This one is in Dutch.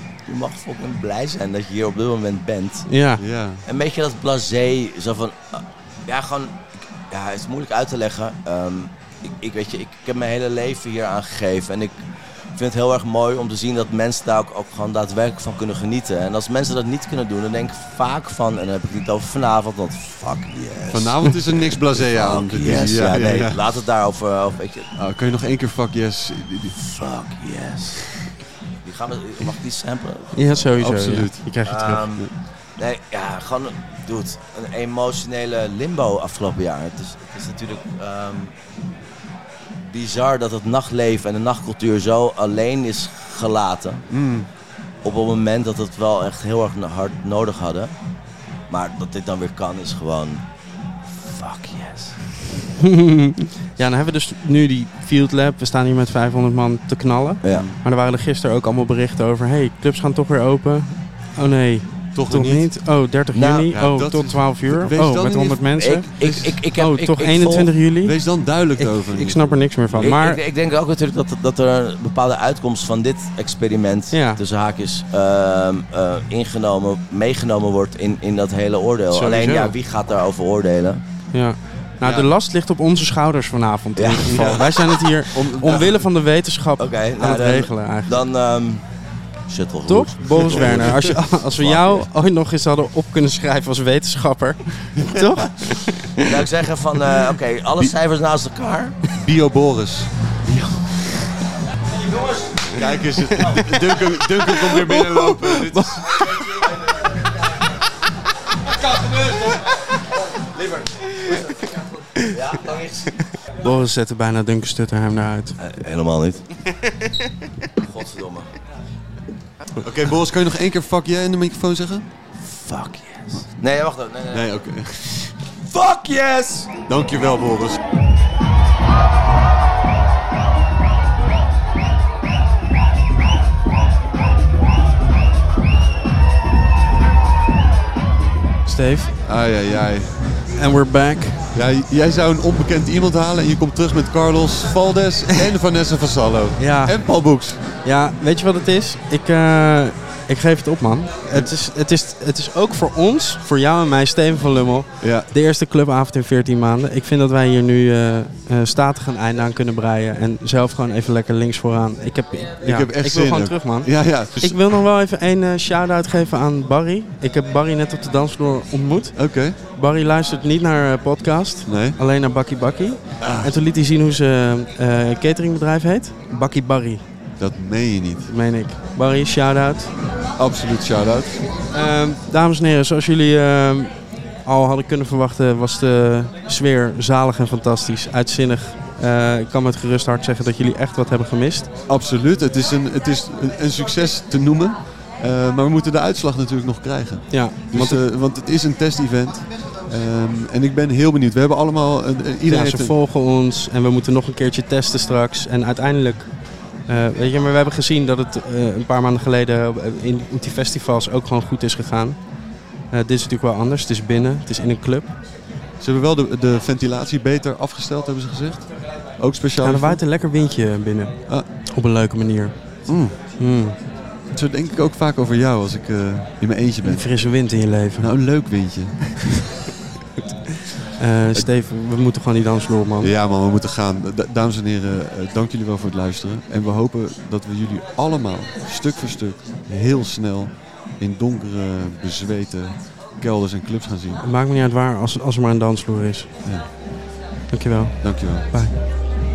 je mag fucking blij zijn dat je hier op dit moment bent. Ja. Ja. Een beetje dat blasé, zo van... ah, Ja, gewoon... Ja, het is moeilijk uit te leggen. Ehm, ik, ik, weet je, ik, ik heb mijn hele leven hier aan gegeven. En ik vind het heel erg mooi om te zien dat mensen daar ook, ook gewoon daadwerkelijk van kunnen genieten. En als mensen dat niet kunnen doen, dan denk ik vaak van... En dan heb ik het niet over vanavond, want fuck yes. Vanavond is er niks blasé aan. dus Fuck yes. Ja, ja, ja, nee, ja. laat het daarover... eh, Over, weet je, Oh, kun je nog één keer fuck yes? Die- die- fuck yes. Die gaan we, mag ik die samplen? Ja, sowieso. Absoluut. Ja. Je krijgt het terug. Ehm, nee, ja, gewoon dude, een emotionele limbo afgelopen jaar. Het is, het is natuurlijk ehm, bizar dat het nachtleven en de nachtcultuur zo alleen is gelaten. Mm. Op het moment dat we het wel echt heel erg hard nodig hadden. Maar dat dit dan weer kan is gewoon... Fuck yes. Ja, dan hebben we dus nu die Field Lab. We staan hier met 500 man te knallen. Ja. Maar er waren er gisteren ook allemaal berichten over... hey, clubs gaan toch weer open. Oh nee, Toch, toch nog niet? niet. Oh, 30 Nou, juni. ja, oh, dat tot is- 12 uur. Wees Oh, dan met in 100 mensen. Ik, ik, ik, ik heb, ik, oh, toch ik volg- 21 juli? Wees dan duidelijk Ik- over. Ik snap er niks meer van. Ik- Maar ik, ik denk ook natuurlijk dat, dat er een bepaalde uitkomst van dit experiment Ja. tussen haakjes ehm, eh, ingenomen, meegenomen wordt in, in dat hele oordeel. Sowieso. Alleen ja, wie gaat daarover oordelen? ja. Nou, Ja. de last ligt op onze schouders vanavond in Ja. ieder geval. Wij zijn het hier Om, omwille van de wetenschap Oké, aan nou, het dan, regelen eigenlijk. dan ehm, Shuttle Toch? Boris Werner, als, je, als we jou ooit nog eens hadden op kunnen schrijven als wetenschapper, toch? Zou ik zeggen van, eh, oké, alle cijfers naast elkaar. Bio Boris. Kijk eens. Duncan, Duncan komt weer binnenlopen. Ja, lang is. Boris zette bijna Duncan Stutterheim eruit. helemaal niet. Godverdomme. Oké, Boris, kun je nog één keer fuck yeah in de microfoon zeggen? Fuck yes. Nee, wacht even. Nee, nee, nee. Nee, oké. Fuck yes! Dankjewel, Boris. Steve, Ai, ai, ai. and we're back. Ja, j- jij zou een onbekend iemand halen en je komt terug met Carlos Valdes en Vanessa Vassallo. Ja. En Paul Boeks. Ja, weet je wat het is? Ik, eh, ik geef het op, man. Het is, het, is, het is ook voor ons, voor jou en mij, Steven van Lummel, Ja. de eerste clubavond in 14 maanden. Ik vind dat wij hier nu eh eh, statig een einde aan kunnen breien en zelf gewoon even lekker links vooraan. Ik heb, ik, ja, heb echt ik wil zin gewoon in. terug, man. Ja, ja. dus- Ik wil nog wel even een eh, shout-out geven aan Barry. Ik heb Barry net op de dansvloer ontmoet. Oké, Barry luistert niet naar eh, podcast, nee. Ah. alleen naar Bakkie Bakkie. En toen liet hij zien hoe zijn eh, cateringbedrijf heet. Bakkie Barry, Dat meen je niet. meen ik. Barry, shout-out. Absoluut shout-out. Ehm, dames en heren, zoals jullie ehm, al hadden kunnen verwachten, was de sfeer zalig en fantastisch, uitzinnig. Eh, ik kan met gerust hart zeggen dat jullie echt wat hebben gemist. Absoluut. Het is een, het is een, een succes te noemen. Eh, maar we moeten de uitslag natuurlijk nog krijgen. Ja, Dus, want eh, want het is een test-event. Ehm, en ik ben heel benieuwd. We hebben allemaal... eh, Een, een- iedereen ja, heeft ze een- volgen ons en we moeten nog een keertje testen straks. En uiteindelijk, eh, weet je, maar we hebben gezien dat het eh, een paar maanden geleden op- in, op die festivals ook gewoon goed is gegaan. Eh, dit is natuurlijk wel anders. Het is binnen, het is in een club. Ze hebben wel de, de ventilatie beter afgesteld, hebben ze gezegd. Ook speciaal. En er voor- waait een lekker windje binnen. Ah. Op een leuke manier. Mm. Mm. Zo denk ik ook vaak over jou als ik eh, in mijn eentje ben. Een frisse wind in je leven. Nou, een leuk windje. Eh, Steve, we moeten gewoon die dansvloer, man. Ja man, we moeten gaan. Da- dames en heren, eh, dank jullie wel voor het luisteren. En we hopen dat we jullie allemaal, stuk voor stuk, heel snel in donkere, bezweten kelders en clubs gaan zien. Het maakt me niet uit waar, als, als er maar een dansvloer is. Ja. Dankjewel. Dankjewel.